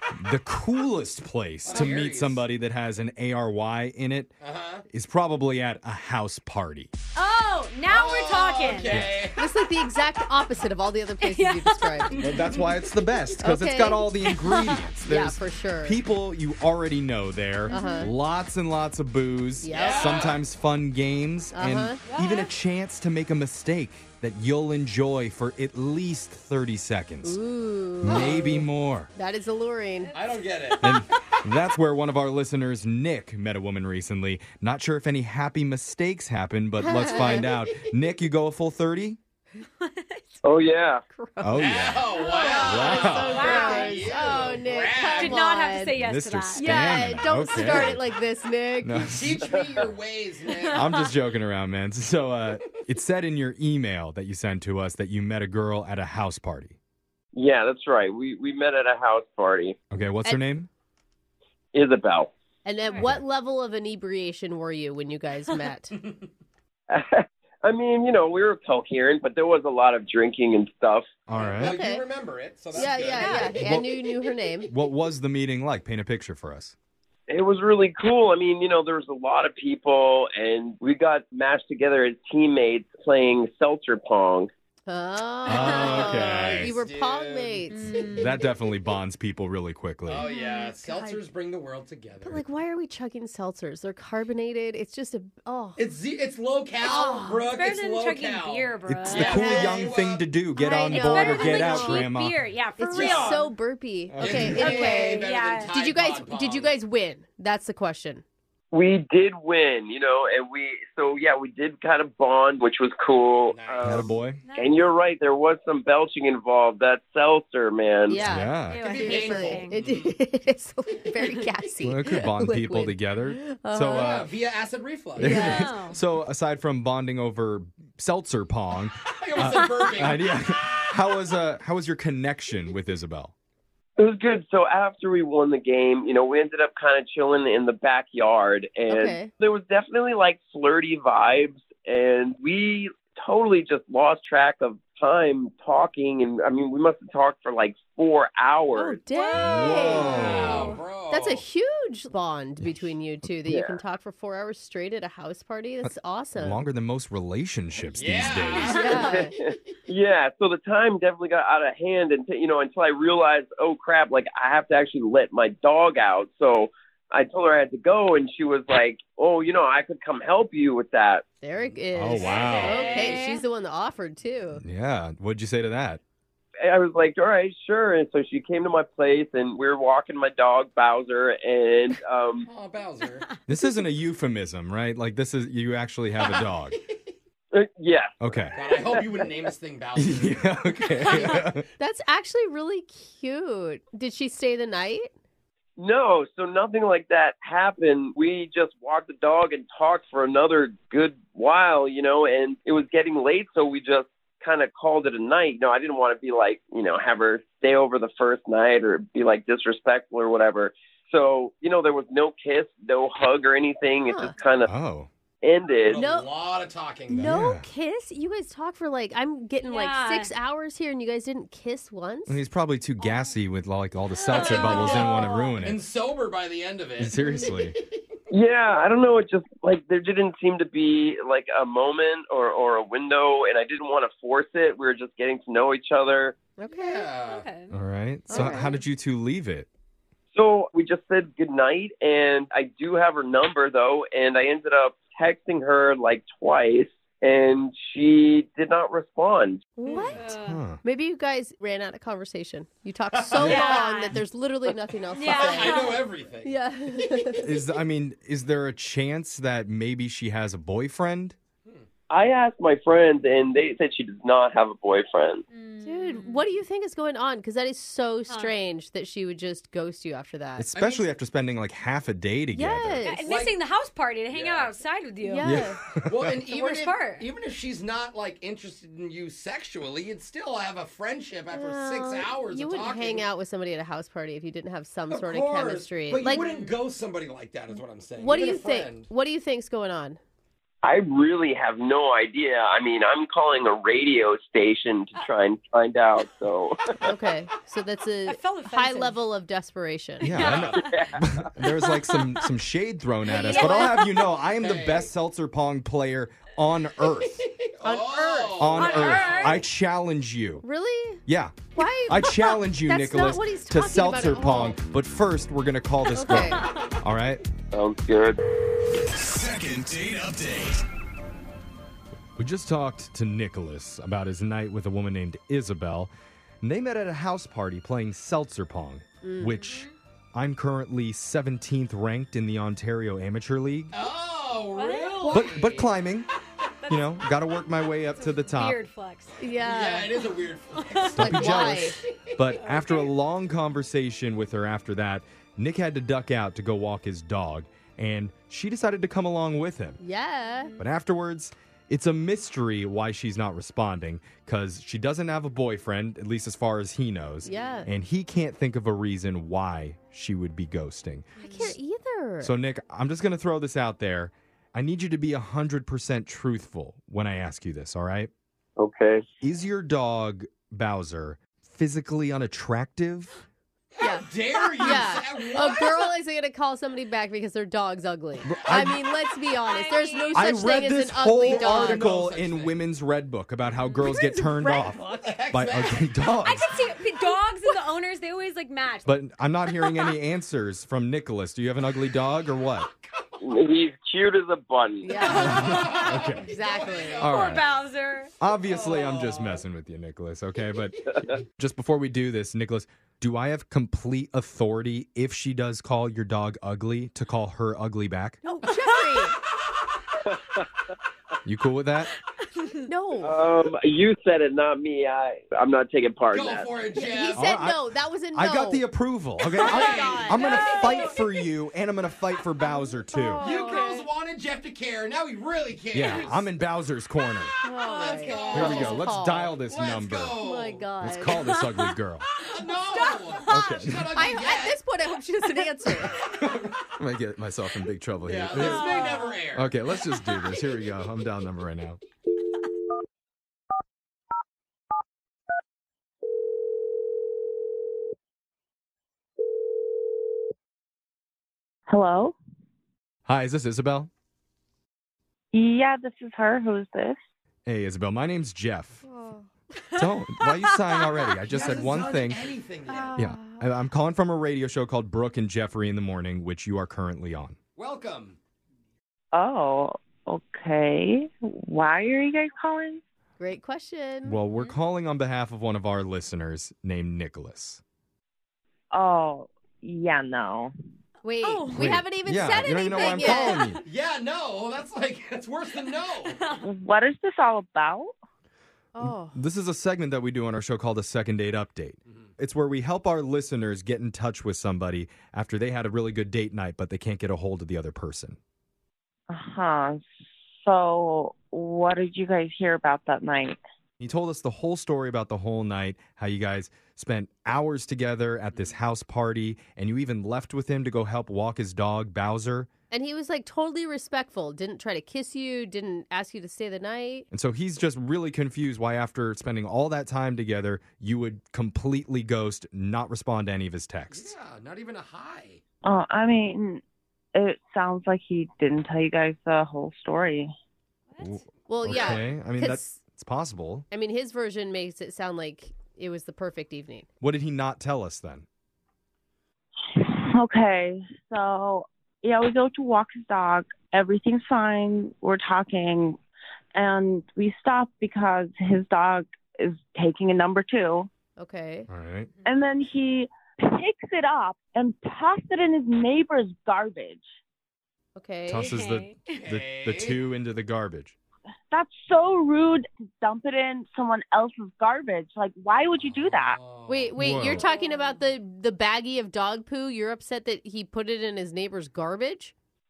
The coolest place to meet somebody that has an ARY in it is Uh-huh. probably at a house party. Oh, now we're talking. It's like the exact opposite of all the other places you described. But that's why it's the best because it's got Okay. all the ingredients. yeah, There's for sure. Uh-huh. people you already know there, lots and lots of booze, Yep. Uh-huh. sometimes fun games, and even a chance to make a mistake that you'll enjoy for at least 30 seconds, Ooh, maybe more. that is alluring. I don't get it. And that's where one of our listeners, Nick, met a woman recently. Not sure if any happy mistakes happened, but let's find out. Nick, you go a full 30? Oh yeah. Oh, yeah. Oh, wow. Wow. Wow. Gross. You Oh, Nick, rat. come Did not have on. to say yes to Mr. that. Yeah, Stamina. don't Okay. start it like this, Nick. No. Teach me your ways, man. I'm just joking around, man. So uh, it said in your email that you sent to us that you met a girl at a house party. Yeah, that's right. We we met at a house party. Okay, what's her name? Isabel. And at what level of inebriation were you when you guys met? I mean, you know, we were coherent, but there was a lot of drinking and stuff. All Well, right. Okay. you remember it, so that's yeah, yeah, good. yeah. Well- And you knew her name. What was the meeting like? Paint a picture for us. It was really cool. I mean, you know, there was a lot of people, and we got mashed together as teammates playing seltzer pong. Oh, okay. You were Nice, pong dude. Mm. mates. That definitely bonds people really quickly. Oh, yeah. God. Seltzers bring the world together. But like, why are we chugging seltzers? They're carbonated. It's just a oh. it's z- it's low cal, Brooke. It's better Oh, It's than low chugging cal. beer, bro. It's the Yeah. cool Yeah. young thing to do. Get I on know. board better or than get like out, cheap Grandma. beer. Yeah, for it's real. just so burpy. Okay. It's way Anyway, better Yeah. than Did did you Tide guys Pod did you Pong. guys win? That's the question. We did win, you know, and we so yeah, we did kind of bond, which was cool. Nice. Um, Atta boy. and you're right, there was some belching involved. That seltzer, man. Yeah. Yeah. Ew, I Could be hate painful. everything. It, it's very gassy. Well, it could bond people Liquid. together. So, Yeah, uh, via acid reflux. Yeah. so aside from bonding over seltzer pong, I almost said burping. uh, yeah, how was uh, how was your connection with Isabel? It was good. So after we won the game, you know, we ended up kind of chilling in the backyard, and Okay. there was definitely like flirty vibes, and we totally just lost track of time talking, and I mean, we must have talked for like four Oh, hours. dang. Wow, Whoa. bro. That's a huge bond between you two that you Yeah. can talk for four hours straight at a house party. That's awesome. Longer than most relationships these days. Yeah. Yeah. yeah, so the time definitely got out of hand, and you know, until I realized, oh crap, like I have to actually let my dog out. So I told her I had to go, and she was like, oh, you know, I could come help you with that. There it is. Oh, wow. Okay, she's the one that offered too. Yeah. What'd you say to that? I was like, all right, sure. And so she came to my place, and we were walking my dog Bowser, and um, Oh, Bowser. This isn't a euphemism, right? Like this is you actually have a dog. uh, yeah, Okay. God, I hope you wouldn't name this thing Bowser. yeah, okay. That's actually really cute. Did she stay the night? no, so nothing like that happened. We just walked the dog and talked for another good while, you know, and it was getting late, so we just kind of called it a night. You know, I didn't want to be like, you know, have her stay over the first night or be like disrespectful or whatever. So, you know, there was no kiss, no hug or anything. It Huh. just kind of oh. ended. A No. lot of talking, though. No Yeah. kiss? You guys talk for like I'm getting Yeah. like six hours here and you guys didn't kiss once? And he's probably too gassy with like all the seltzer bubbles. Didn't want to ruin And it. sober by the end of it. Seriously. Yeah, I don't know. It just like there didn't seem to be like a moment or or a window, and I didn't want to force it. We were just getting to know each other, Okay. Yeah. Okay. All right. So All right. how did you two leave it? so we just said goodnight. And I do have her number though, and I ended up texting her like twice, and she did not respond. Uh, What? Huh. Maybe you guys ran out of conversation. You talked so Yeah. long that there's literally nothing else Yeah. I know everything. to Mm. say. Yeah. Is I mean, is there a chance that maybe she has a boyfriend? I asked my friends, and they said she does not have a boyfriend. Dude, what do you think is going on? Because that is so strange that she would just ghost you after that. Especially after spending like half a day together. yes. And missing the house party to hang out outside with you. yeah. Well, and the even worst if, part. even if she's not like interested in you sexually, you'd still have a friendship after Well, six hours. You of wouldn't talking. hang out with somebody at a house party if you didn't have some Of sort of course, chemistry. But like, you wouldn't go somebody like that. Is what I'm saying. what do Even you a think? friend. What do you think's going on? I really have no idea. I mean, I'm calling a radio station to try and find out. So Okay, so that's a I felt high offensive. level of desperation. Yeah, I know. there's like some some shade thrown at us, Yeah. but I'll have you know, I am the Hey. best seltzer pong player on earth. On Oh. On, On earth. earth? I challenge you. Really? Yeah, Why? I challenge you, That's Nicholas, not what he's to talking about at seltzer all. pong. But first, we're gonna call this Okay. girl. All right? sounds good. Second date update. We just talked to Nicholas about his night with a woman named Isabel. And they met at a house party playing seltzer pong, which Mm-hmm. I'm currently 17th ranked in the Ontario Amateur League. Oh, really? But but climbing, you know, got to work my way up to the top. Weird flex. Yeah, yeah. it is a weird flex. Don't Like, be why? jealous. But after a long conversation with her after that, Nick had to duck out to go walk his dog, and she decided to come along with him. Yeah. But afterwards, it's a mystery why she's not responding because she doesn't have a boyfriend, at least as far as he knows. Yeah. And he can't think of a reason why she would be ghosting. I can't either. So, Nick, I'm just going to throw this out there. I need you to be 100% truthful when I ask you this, all right? Okay. Is your dog, Bowser, physically unattractive? yeah. Dare you? Yeah. say- A what? girl isn't going to call somebody back because their dog's ugly. I, mean, let's be honest. There's no I such read thing as this an whole ugly dog. article No such in thing. Women's Red Book about how girls get turned off What the heck's by that? ugly dogs. I could see the dogs and the owners, they always like match. But I'm not hearing any answers from Nicholas. Do you have an ugly dog or what? He's cute as a button. Yeah. Okay. exactly. All Poor right. Bowser. Obviously, I'm Oh. just messing with you, Nicholas, okay? But just before we do this, Nicholas, do I have complete authority if she does call your dog ugly to call her ugly back? No, Jeffrey. You cool with that? No. Uh, Um, you said it, not me. I I'm not taking part in Go that. for it, He Jeff. All said right. no. That was a no. Oh, I got the approval, Oh okay? I'm, God. I'm gonna fight for you and I'm gonna fight for Bowser too. You girls wanted Jeff to care. Now he really cares. Yeah, I'm in Bowser's corner. All right. Let's go. Here we go. Let's Call. dial this Let's number. Go. Oh my god. Let's call this ugly girl. No. She's not ugly I, yet. at this point, I hope she doesn't answer. I'm gonna get myself in big trouble here. Yeah, this may never air. Okay, let's just do this. Here we go. I'm down number right now. Hello? Hi, is this Isabel? Yeah, this is her. Who is this? Hey, Isabel. My name's Jeff. Don't. Why are you sighing already? I just said Hasn't one done thing. Anything yet. Oh. Yeah. I- I'm calling from a radio show called Brooke and Jeffrey in the Morning, which you are currently on. Welcome. Oh, okay. Why are you guys calling? Great question. Well, Mm-hmm. we're calling on behalf of one of our listeners named Nicholas. Oh, yeah, no. wait, Oh. we Wait, haven't even yeah, said you don't anything even know why I'm yet. calling you. Yeah, no, that's like that's worse than no. What is this all about? Oh, This is a segment that we do on our show called a second date update. It's where we help our listeners get in touch with somebody after they had a really good date night, but they can't get a hold of the other person. Huh. Uh-huh. So, what did you guys hear about that night? He told us the whole story about the whole night, how you guys spent hours together at this house party, and you even left with him to go help walk his dog, Bowser. and he was like totally respectful. Didn't try to kiss you. Didn't ask you to stay the night. And so he's just really confused why, after spending all that time together, you would completely ghost, not respond to any of his texts. Yeah, not even a high. Oh, I mean, it sounds like he didn't tell you guys the whole story. Ooh, Well, yeah. okay. I mean, that's 'cause- it's possible. I mean, his version makes it sound like it was the perfect evening. What did he not tell us then? Okay, so yeah, we go to walk his dog. Everything's fine. We're talking, and we stop because his dog is taking a number two, Okay. All right. and then he picks it up and tosses it in his neighbor's garbage. Okay. Tosses the, the, the Okay. two into the garbage. That's so rude to dump it in someone else's garbage. Like, why would you do that? Oh. Wait, wait, you're Whoa. talking about the the baggie of dog poo. You're upset that he put it in his neighbor's garbage?